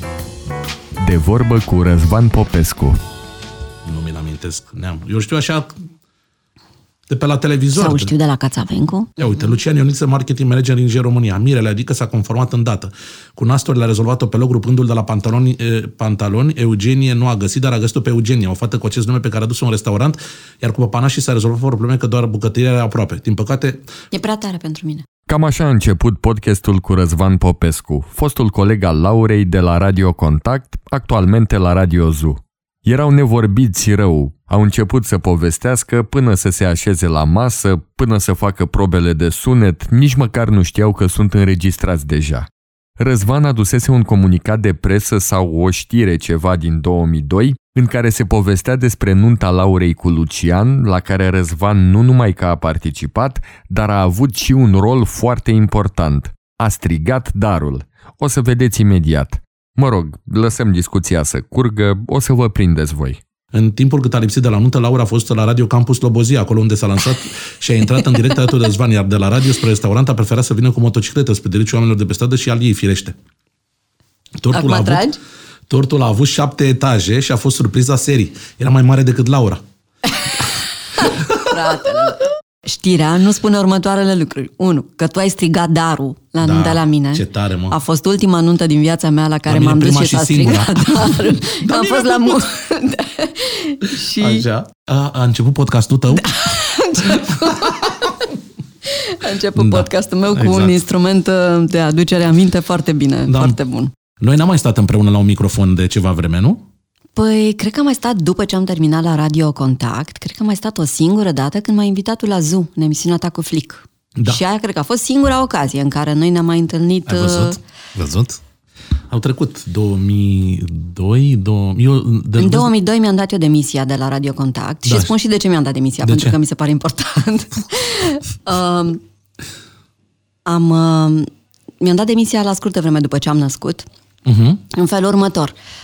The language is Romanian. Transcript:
De vorbă cu Răzvan Popescu Nu mi-l amintesc. Neam. Eu știu așa de pe la televizor. Sau știu de la Cațavencu. Ia uite, Lucian Ioniță, marketing manager în România. Mirele, adică s-a conformat în dată. Cu nasturile a rezolvat-o pe loc rupându-l de la pantaloni, e, pantaloni. Eugenie nu a găsit, dar a găsit-o pe Eugenia, o fată cu acest nume pe care a dus-o în restaurant, iar cu păpanașii s-a rezolvat fără probleme că doar bucătăria era aproape. Din păcate, E prea tare pentru mine. Cam așa a început podcastul cu Răzvan Popescu, fostul coleg al Laurei de la Radio Contact, actualmente la Radio Zu. Erau nevorbiți rău, au început să povestească până să se așeze la masă, până să facă probele de sunet, nici măcar nu știau că sunt înregistrați deja. Răzvan adusese un comunicat de presă sau o știre ceva din 2002, în care se povestea despre nunta Laurei cu Lucian, la care Răzvan nu numai că a participat, dar a avut și un rol foarte important. A strigat darul. O să vedeți imediat. Mă rog, lăsăm discuția să curgă, o să vă prindeți voi. În timpul cât a lipsit de la nuntă, Laura a fost la Radio Campus Slobozia, acolo unde s-a lansat și a intrat în direct alături de Răzvan, iar de la radio spre restaurant a preferat să vină cu motocicletă spre deliciul oamenilor de pe stradă și al ei, firește. Tortul Acum a avut, tragi? tortul a avut șapte etaje și a fost surpriza serii. Era mai mare decât Laura. Fratele. Știrea nu spune următoarele lucruri. 1. Că tu ai strigat darul la Da, nunta la mine. ce tare, mă. A fost ultima nuntă din viața mea la care mine m-am dus prima și și s-a singura. strigat darul. Da, Am mine fost la prima. munte. și Așa. A, a început podcastul tău? a început Da, podcastul meu cu exact. un instrument uh, de aducere aminte foarte bine, Da. foarte bun. Noi n-am mai stat împreună la un microfon de ceva vreme, nu? Păi, cred că am mai stat după ce am terminat la Radio Contact, cred că am mai stat o singură dată când m-a invitat tu la Zoo, în emisiunea ta cu Flick. Da. Și aia cred că a fost singura ocazie în care noi ne-am mai întâlnit. Ai văzut? uh, Văzut? Au trecut 2002, 2000, eu, de, În 2002 mi-am dat eu demisia de la Radio Contact Da. și spun și de ce mi-am dat demisia, De pentru ce? că mi se pare important. um, am, uh, mi-am dat demisia la scurtă vreme după ce am născut, Uh-huh. în felul următor.